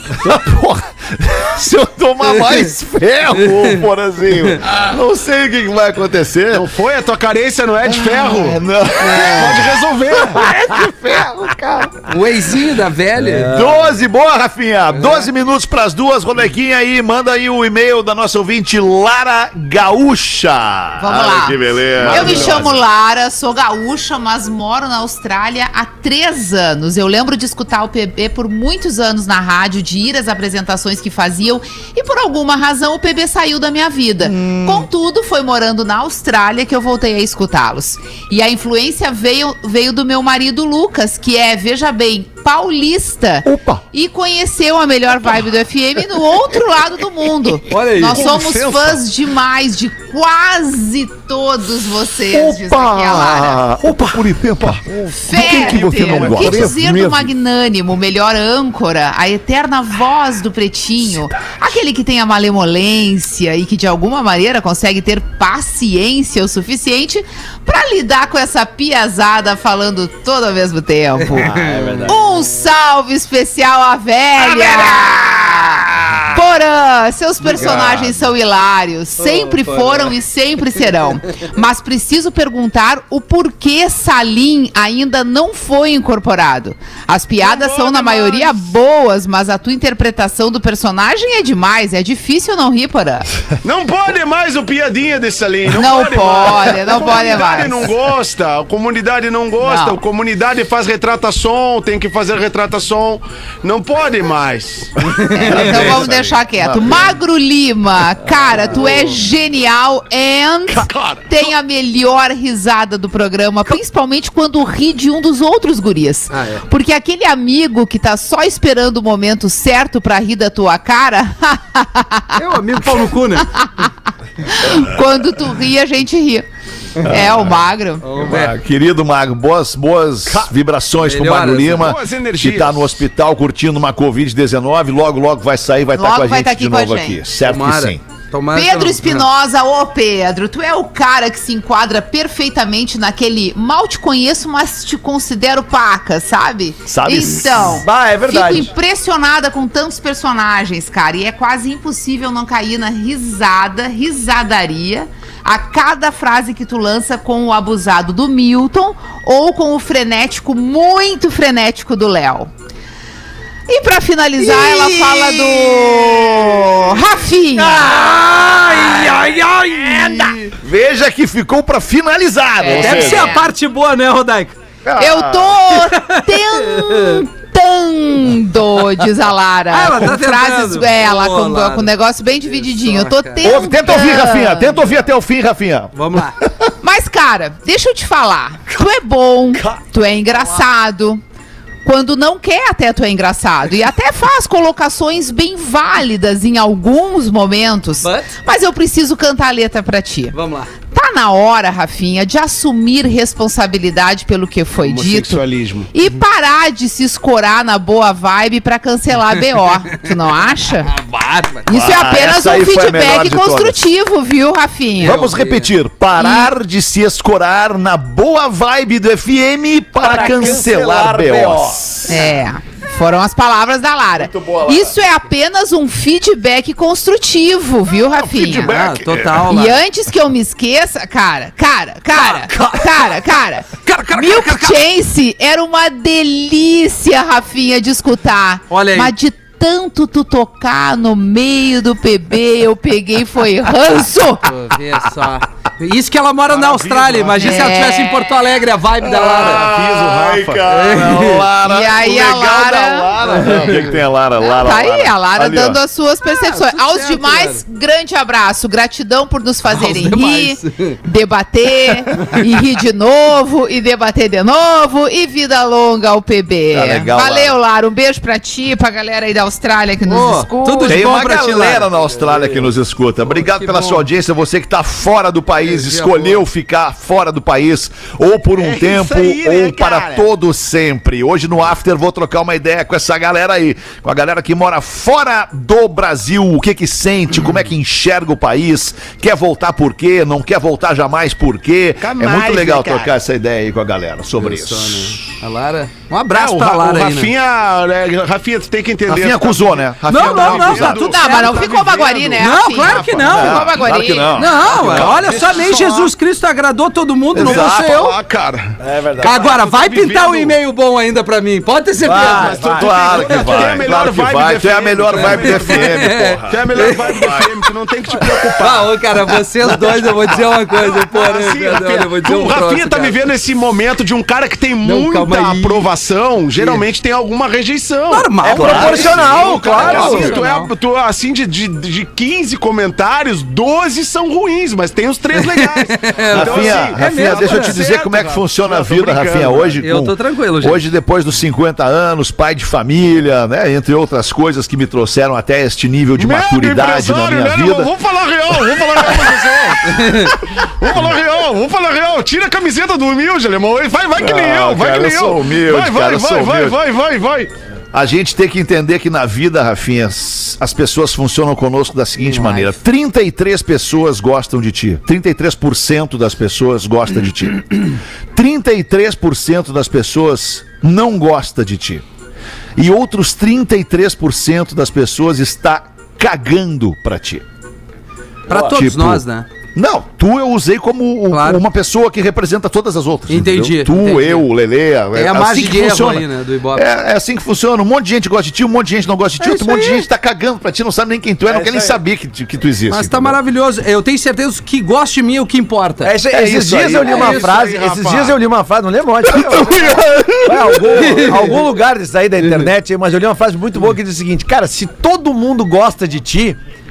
Porra, se eu tomar mais ferro, Porazinho, não sei o que que vai acontecer. Ah. Não foi? A tua carência não é de ferro. É. Ah, não. Pode resolver. O eizinho da É. velha? 12, boa, Rafinha. 12 minutos pras duas, Rodequinha aí. Manda aí o e-mail da nossa ouvinte, Lara Gaúcha. Vamos Olha lá. que beleza. Eu me chamo Lara, sou gaúcha, mas moro na Austrália há três anos. Eu lembro de escutar o PB por muitos anos na rádio, de ir às apresentações que faziam, e por alguma razão o PB saiu da minha vida. Contudo, foi morando na Austrália que eu voltei a escutá-los. E a influência veio, veio do meu marido Lucas, que é, veja bem, paulista. Opa. E conheceu a melhor vibe do FM no outro lado do mundo. Olha aí. Nós Com somos licença. fãs demais de quase todos vocês, diz aqui a Lara. Opa! Opa, Puritempa! Fé, quem que você não Pedro, gosta que dizer mesmo? do magnânimo, o melhor âncora, a eterna voz do pretinho, aquele que tem a malemolência e que de alguma maneira consegue ter paciência o suficiente pra lidar com essa piazada falando todo ao mesmo tempo. um salve especial à velha! Porã, seus personagens são hilários, sempre foram e sempre serão. Mas preciso perguntar o porquê Salim ainda não foi incorporado. As piadas são, na maioria, boas, mas a tua interpretação do personagem é demais. É difícil não rir, Porã. Não pode mais o piadinha desse ali. Não pode, não A pode mais. comunidade não gosta, a comunidade não gosta, Não. a comunidade faz retratação, tem que fazer retratação. Não pode mais. Então vamos deixar quieto. Magro Lima, cara, tu é genial and tem a melhor risada do programa, principalmente quando ri de um dos outros guris. Ah, é. Porque aquele amigo que tá só esperando o momento certo pra rir da tua cara, É o amigo Paulo Cunha. quando tu ri, a gente ri. É, o magro. Ah, Querido Mago, boas, boas vibrações pro Mago Melhoras, né? Lima, Boas que energias. tá no hospital curtindo uma Covid-19. Logo, logo vai sair, vai estar Logo com a vai gente tá aqui de com a novo gente. aqui. Certo Tomara. que sim. Tomás, Pedro não. Espinosa, ô Pedro, tu é o cara que se enquadra perfeitamente naquele mal te conheço, mas te considero paca, sabe? Sabe? Então, Bah, é verdade. fico impressionada com tantos personagens, cara, e é quase impossível não cair na risada, risadaria, a cada frase que tu lança com o abusado do Milton ou com o frenético, muito frenético do Léo. E pra finalizar, ela fala do Rafinha. Ah, Veja que ficou pra finalizar. É. ou Deve seja, ser a parte boa, né, Rodaica? Eu Ah. tô tentando, diz a Lara. Ah, ela tá com frases, tentando. é, ela Ô, com, Lara. com um negócio bem divididinho. Eu tô cara. tentando. ouve- tenta ouvir, Rafinha. Tenta ouvir até o fim, Rafinha. Vamos lá. Mas, cara, deixa eu te falar. Tu é bom, tu é engraçado. Quando não quer, até tu é engraçado. E até faz colocações bem válidas em alguns momentos. But? Mas eu preciso cantar a letra pra ti. Vamos lá. Tá na hora, Rafinha, de assumir responsabilidade pelo que foi dito Homossexualismo. e parar de se escorar na boa vibe pra cancelar a BO. tu não acha? Isso é Ah, apenas essa um aí foi a melhor feedback de todas. construtivo, viu, Rafinha? Vamos Meu Deus. repetir. Parar de se escorar na boa vibe do FM para, cancelar, cancelar BOs. É. Foram as palavras da Lara. Isso é apenas um feedback construtivo, viu, Rafinha? Ah, né? total. E Lara. antes que eu me esqueça, cara, cara, Ah, cara, cara, cara, Cara, cara, Milk cara, cara, Chance era uma delícia, Rafinha, de escutar. Olha aí. Mas de tanto tu tocar no meio do PB, eu peguei foi ranço. Pô, vê só. Isso que ela mora na Austrália. Imagina se ela estivesse em Porto Alegre, a vibe da Ah. Lara. Ai, cara, Lara, E aí É o a legal Lara- da Lara. O que, que tem a Lara? Lara tá aí, a Lara Ali, ó. dando as suas Ah, percepções. tudo Aos certo, demais, grande abraço. Gratidão por nos fazerem rir, demais. debater, e rir de novo, e debater de novo, e vida longa ao PB. Tá legal, Valeu, Lara. Um beijo pra ti, pra galera aí da Austrália que Pô, nos escuta. tudo de Tem bom uma é pra ti, galera Lara. na Austrália que nos escuta. Obrigado que pela bom. sua audiência. Você que tá fora do país, Energia escolheu ficar fora do país, ou por um tempo, ou para todo sempre. Hoje no After vou trocar uma ideia com essa galera aí. Com a galera que mora fora do Brasil. O que que sente, como é que enxerga o país, quer voltar por quê, não quer voltar jamais por quê. é né, muito legal trocar essa ideia aí com a galera sobre isso. A Lara. Um abraço É, Abraço pra pra Lara aí, né? Rafinha, né, Rafinha, tu tem que entender. Rafinha acusou, né? Rafinha Não, não, não, tá Não, tudo Não, Ah, mas não certo. ficou baguari, né? Não, Rafinha? claro que não. Ficou baguari. Claro que não. Não, olha só, nem Jesus Cristo agradou todo mundo, não vou tá ser eu. Ah, cara. É verdade. Agora, tu vai tá vivendo- pintar um e-mail bom ainda pra mim, pode ter certeza. Vai, Mas tu- vai. Claro que Tu tem é a vai, melhor claro que vibe vai. do Tu é a FM, melhor né? vibe do FM, porra. Tu é a melhor vibe do FM, tu não tem que te preocupar. Ah, ô, cara, vocês dois, eu vou dizer uma coisa, pô, né, Assim, Pedro, olha, eu vou dizer tu, um o Rafinha troço, tá cara. vivendo esse momento de um cara que tem Não, muita calma aí. aprovação, geralmente tem alguma rejeição. Normal, É claro. proporcional, Cara, claro. assim, tu é- tu, assim de, de, de 15 comentários, 12 são ruins, mas tem os três legais. Então, Rafinha, assim, é Rafinha, mesmo, deixa eu tá te dizer certo, como é que Rafa. funciona a Eu tô vida, brincando, Rafinha, hoje. Eu tô tranquilo, gente. Hoje, depois dos 50 anos, pai de família, né? Entre outras coisas que me trouxeram até este nível de Meu maturidade na empresário, minha né, irmão? vida. Vamos falar real, vamos falar real, pessoal. Vamos falar real, vamos falar real. Tira a camiseta do humilde, alemão. Vai, vai que nem Ah, eu, vai cara, que nem eu eu. sou humilde, vai, vai, cara, eu vai, sou vai, humilde. vai, vai, vai. A gente tem que entender que na vida, Rafinha, as as pessoas funcionam conosco da seguinte maneira: 33 pessoas gostam de ti. 33% das pessoas gosta de ti. 33% das pessoas não gosta de ti. E outros 33% das pessoas está cagando pra ti. Pra todos Tipo, nós, né? Não, tu eu usei como o- Claro. uma pessoa que representa todas as outras. Entendi, entendeu? Tu, entendi. eu, o Lele. É, a assim margem que de erro funciona. aí, né, do Ibope. É, é assim que funciona. Um monte de gente gosta de ti, um monte de gente não gosta de ti, É outro isso monte de aí. gente tá cagando pra ti, não sabe nem quem tu é, não quer nem saber que, tu- que tu existe. Mas tá entendeu? maravilhoso. Eu tenho certeza que gosta de mim é o que importa. É isso aí. É esses isso dias aí, eu li é uma isso frase, aí, esses rapaz. dias eu li uma frase, não lembro onde. Foi é, algum, algum lugar disso aí da internet, mas eu li uma frase muito boa que diz o seguinte: Cara, se todo mundo gosta de ti,